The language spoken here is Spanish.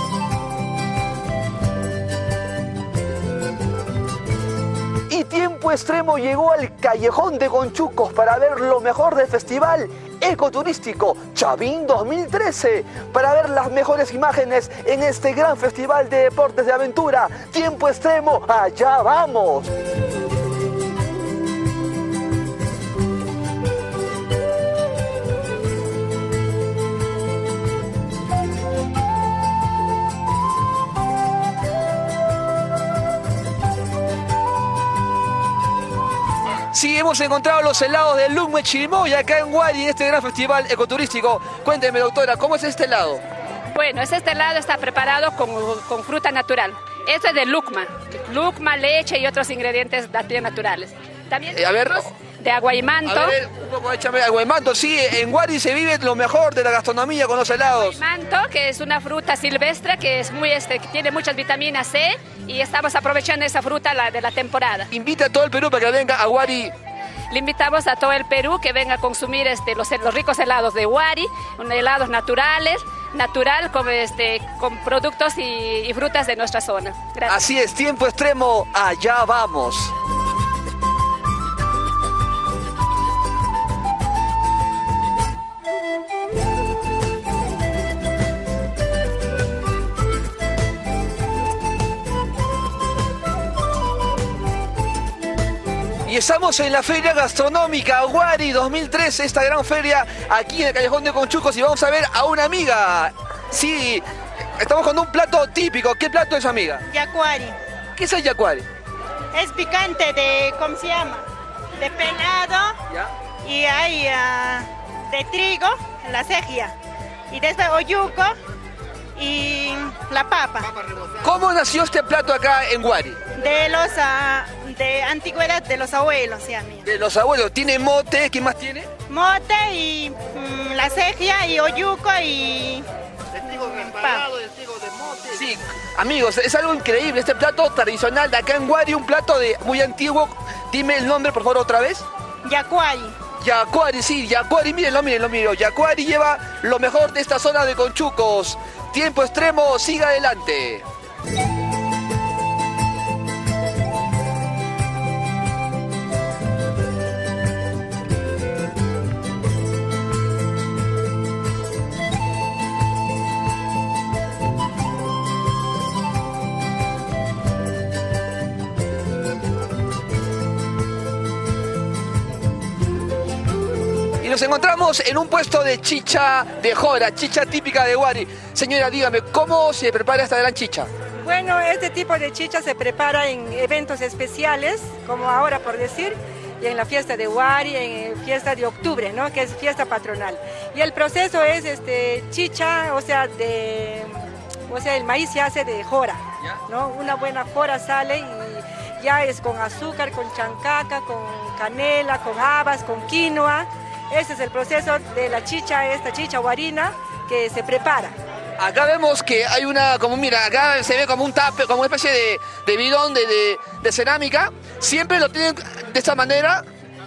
Extremo llegó al Callejón de Conchucos para ver lo mejor del festival ecoturístico Chavín 2013, para ver las mejores imágenes en este gran festival de deportes de aventura. Tiempo Extremo, allá vamos. Sí, hemos encontrado los helados de Lume Chirimoy acá en Guari, en este gran festival ecoturístico. Cuénteme, doctora, ¿cómo es este helado? Bueno, este helado está preparado con, con fruta natural. Este es de lucma. Lucma, leche y otros ingredientes naturales. También Eh, a ver, de aguaymanto. A ver, un poco échame aguaymanto. Sí, en Guari se vive lo mejor de la gastronomía con los helados. Manto, que es una fruta silvestre que es muy este, que tiene muchas vitaminas C y estamos aprovechando esa fruta la, de la temporada. Invita a todo el Perú para que venga a Guari. Le invitamos a todo el Perú que venga a consumir este, los, los ricos helados de un- helados naturales, natural con, este, con productos y, y frutas de nuestra zona. Gracias. Así es, tiempo extremo, allá vamos. Y estamos en la Feria Gastronómica Aguari 2013, esta gran feria aquí en el Callejón de Conchucos y vamos a ver a una amiga. Sí, estamos con un plato típico. ¿Qué plato es, amiga? Yacuari. ¿Qué es el yacuari? Es picante de, ¿cómo se llama? De pelado y hay ah, de trigo, la cejia. Y después oyuco y la papa. ¿Cómo nació este plato acá en Guari? De los, ah, de antigüedad de los abuelos, ya mío. De los abuelos. ¿Tiene mote? ¿Qué más tiene? Mote y mm, la cejia y oyuco y... papa. Sí, amigos, es algo increíble. Este plato tradicional de acá en Guari, un plato de muy antiguo. Dime el nombre, por favor, otra vez. Yacuari. Yacuari, sí, Yacuari, mírenlo, mírenlo, mírenlo. Yacuari lleva lo mejor de esta zona de Conchucos. Tiempo extremo, siga adelante. Y nos encontramos en un puesto de chicha de jora, chicha típica de Guari. Señora, dígame, ¿cómo se prepara esta gran chicha? Bueno, este tipo de chicha se prepara en eventos especiales, como ahora por decir, y en la fiesta de Huari, en fiesta de octubre, ¿no? Que es fiesta patronal. Y el proceso es este chicha, o sea, de o sea, el maíz se hace de jora, ¿no? Una buena jora sale y ya es con azúcar, con chancaca, con canela, con habas, con quinoa. Ese es el proceso de la chicha, esta chicha guarina que se prepara. Acá vemos que hay una, como mira, acá se ve como un tape, como una especie de, de bidón de, de- de cerámica. Siempre lo tienen de esta manera.